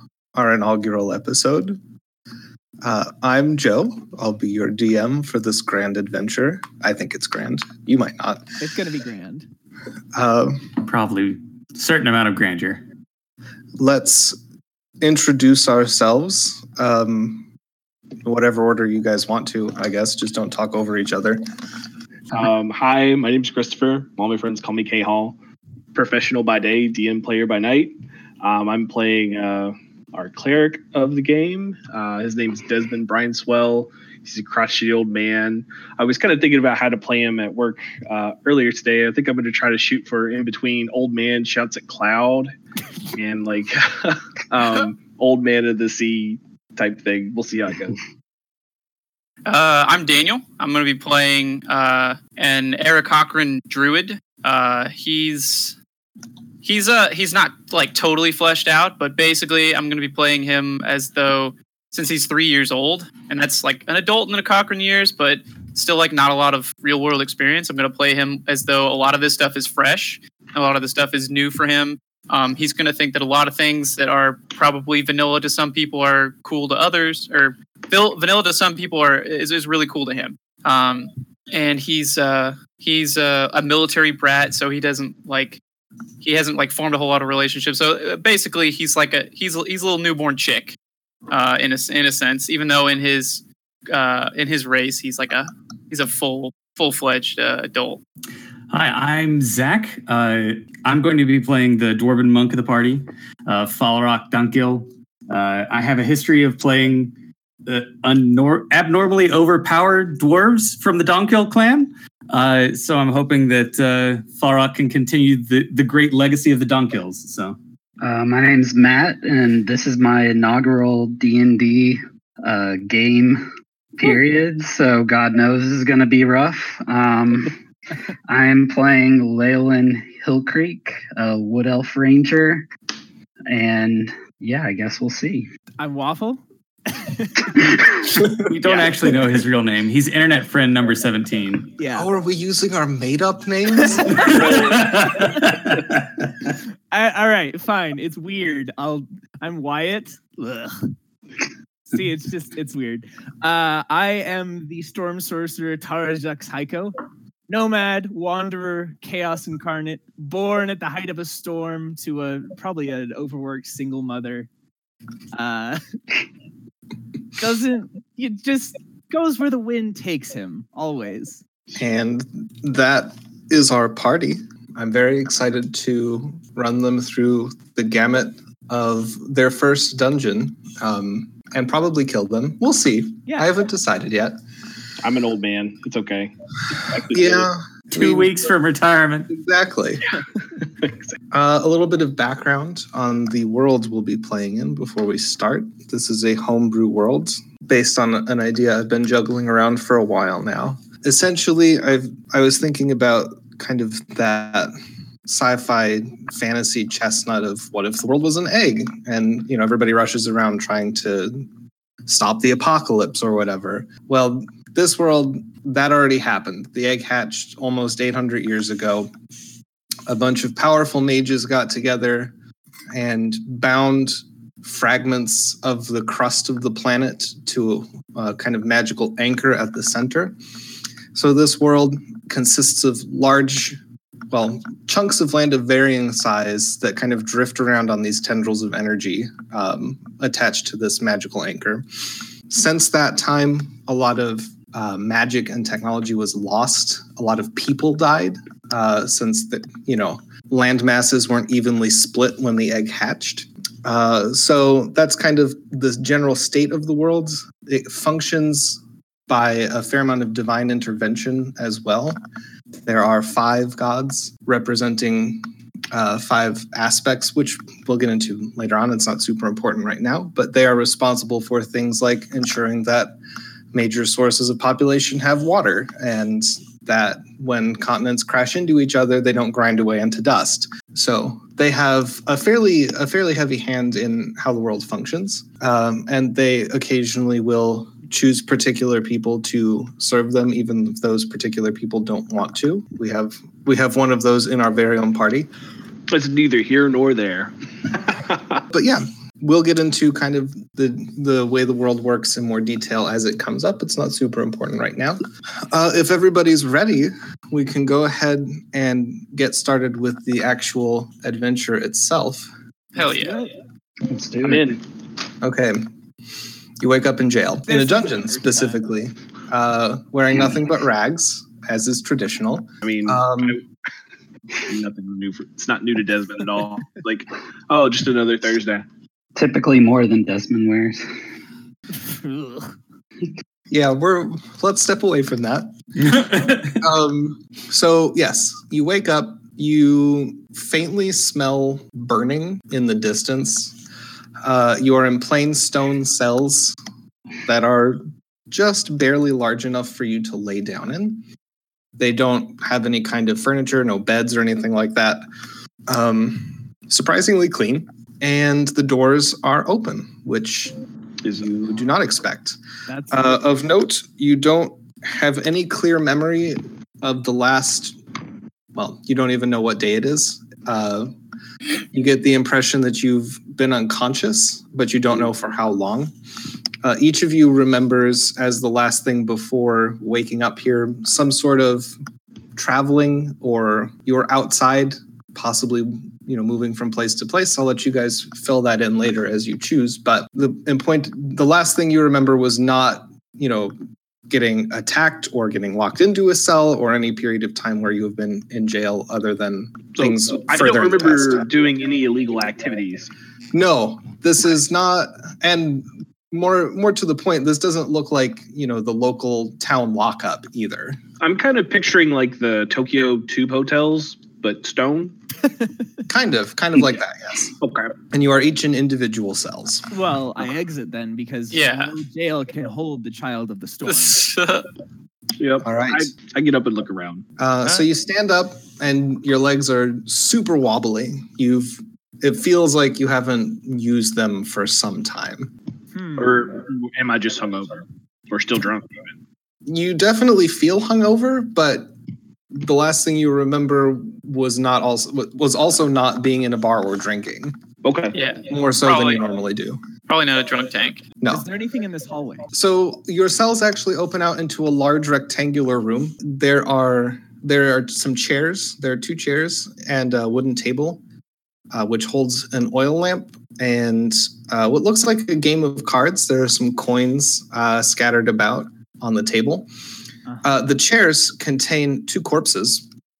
our inaugural episode. Uh, I'm Joe. I'll be your DM for this grand adventure. I think it's grand. You might not. It's going to be grand. Uh, Probably certain amount of grandeur. let's introduce ourselves, um, whatever order you guys want to, I guess. Just don't talk over each other. Um, hi, my name's Christopher. All my friends call me K Hall. Professional by day, DM player by night. Um, I'm playing uh, our cleric of the game. Uh, his name's Desmond Brineswell. He's a crotchety old man. I was kind of thinking about how to play him at work uh, earlier today. I think I'm going to try to shoot for in between old man shouts at cloud and like um, old man of the sea type thing. We'll see how it goes. Uh, I'm Daniel. I'm going to be playing uh, an Eric Cochran druid. Uh, he's he's uh he's not like totally fleshed out, but basically I'm going to be playing him as though since he's three years old, and that's like an adult in the Cochran years, but still like not a lot of real world experience. I'm going to play him as though a lot of this stuff is fresh, a lot of this stuff is new for him. Um, he's going to think that a lot of things that are probably vanilla to some people are cool to others, or Vil- vanilla to some people are is, is really cool to him. Um, and he's uh, he's uh, a military brat, so he doesn't like he hasn't like formed a whole lot of relationships. So uh, basically, he's like a he's a- he's a little newborn chick uh, in a s- in a sense. Even though in his uh, in his race, he's like a he's a full full fledged uh, adult. Hi, I'm Zach. Uh, I'm going to be playing the Dwarven monk of the party, uh, Falrock Dunkill. Uh, I have a history of playing uh, unor- abnormally overpowered dwarves from the Donkill clan. Uh, so I'm hoping that uh, Falrock can continue the, the great legacy of the Donkills. So Uh, my name's Matt, and this is my inaugural D and D uh, game period. So God knows this is going to be rough. Um, I'm playing Leyland Hillcreek, a wood elf ranger, and yeah, I guess we'll see. I'm Waffle. we don't Yeah. actually know his real name. He's internet friend number 17. Yeah. Oh, are we using our made up names? I, all right, fine. It's weird. I'll I'm Wyatt. Ugh. See, it's just it's weird. Uh, I am the storm sorcerer Tarajux Haiko. Nomad, wanderer, chaos incarnate, born at the height of a storm to a probably an overworked single mother. Uh, doesn't it just goes where the wind takes him always. And that is our party. I'm very excited to run them through the gamut of their first dungeon um, and probably kill them. We'll see. Yeah. I haven't decided yet. I'm an old man. It's okay. I can do it. Yeah, Two weeks from retirement. exactly. Uh, a little bit of background on the world we'll be playing in before we start. This is a homebrew world based on an idea I've been juggling around for a while now. Essentially, I've I was thinking about kind of that sci-fi fantasy chestnut of what if the world was an egg and you know everybody rushes around trying to stop the apocalypse or whatever. Well, this world that already happened. The egg hatched almost 800 years ago a bunch of powerful mages got together and bound fragments of the crust of the planet to a, a kind of magical anchor at the center. So this world consists of large, well, chunks of land of varying size that kind of drift around on these tendrils of energy um, attached to this magical anchor. Since that time, a lot of uh, magic and technology was lost. A lot of people died uh, since the, you know land masses weren't evenly split when the egg hatched. Uh, so that's kind of the general state of the world. It functions by a fair amount of divine intervention as well. There are five gods representing uh, five aspects, which we'll get into later on. It's not super important right now, but they are responsible for things like ensuring that major sources of population have water and that when continents crash into each other they don't grind away into dust so they have a fairly a fairly heavy hand in how the world functions um, and they occasionally will choose particular people to serve them even if those particular people don't want to we have we have one of those in our very own party It's neither here nor there. But yeah, we'll get into kind of the the way the world works in more detail as it comes up. It's not super important right now. Uh, if everybody's ready, we can go ahead and get started with the actual adventure itself. Hell yeah. Let's do I'm it. in. Okay. You wake up in jail, in a dungeon specifically, uh, wearing nothing but rags, as is traditional. I mean, Um, nothing new. For, it's not new to Desmond at all. Like, oh, just another Thursday. Typically more than Desmond wears. Ugh. yeah, we're let's step away from that. um, so yes, you wake up. You faintly smell burning in the distance. Uh, you are in plain stone cells that are just barely large enough for you to lay down in. They don't have any kind of furniture, no beds or anything like that. Um, surprisingly clean, and the doors are open, which Is you do not expect. That's Uh, of note, you don't have any clear memory of the last. Well, you don't even know what day it is. Uh, you get the impression that you've been unconscious, but you don't know for how long. Uh, each of you remembers as the last thing before waking up here some sort of traveling or you're outside, possibly you know moving from place to place. I'll let you guys fill that in later as you choose. But the and point, the last thing you remember was not you know getting attacked or getting locked into a cell or any period of time where you have been in jail other than So, things I further don't in the past. remember doing any illegal activities. No, this is not, and more more to the point, this doesn't look like you know the local town lockup either. I'm kind of picturing like the Tokyo Tube hotels, but stone. Kind of, kind of like that, yes. Okay. And you are each in individual cells. well, I exit then because Yeah. no jail can hold the child of the storm. Yep. All right. I, I get up and look around. Uh, so you stand up, and your legs are super wobbly. You've it feels like you haven't used them for some time. Hmm. Or am I just hungover? Or still drunk? You definitely feel hungover, but the last thing you remember was not also was also not being in a bar or drinking Okay. yeah. more so Probably. than you normally do. Probably not a drunk tank. No. Is there anything in this hallway? So your cells actually open out into a large rectangular room. There are there are some chairs. There are two chairs and a wooden table, uh, which holds an oil lamp and uh, what looks like a game of cards. There are some coins uh, scattered about on the table. Uh, the chairs contain two corpses,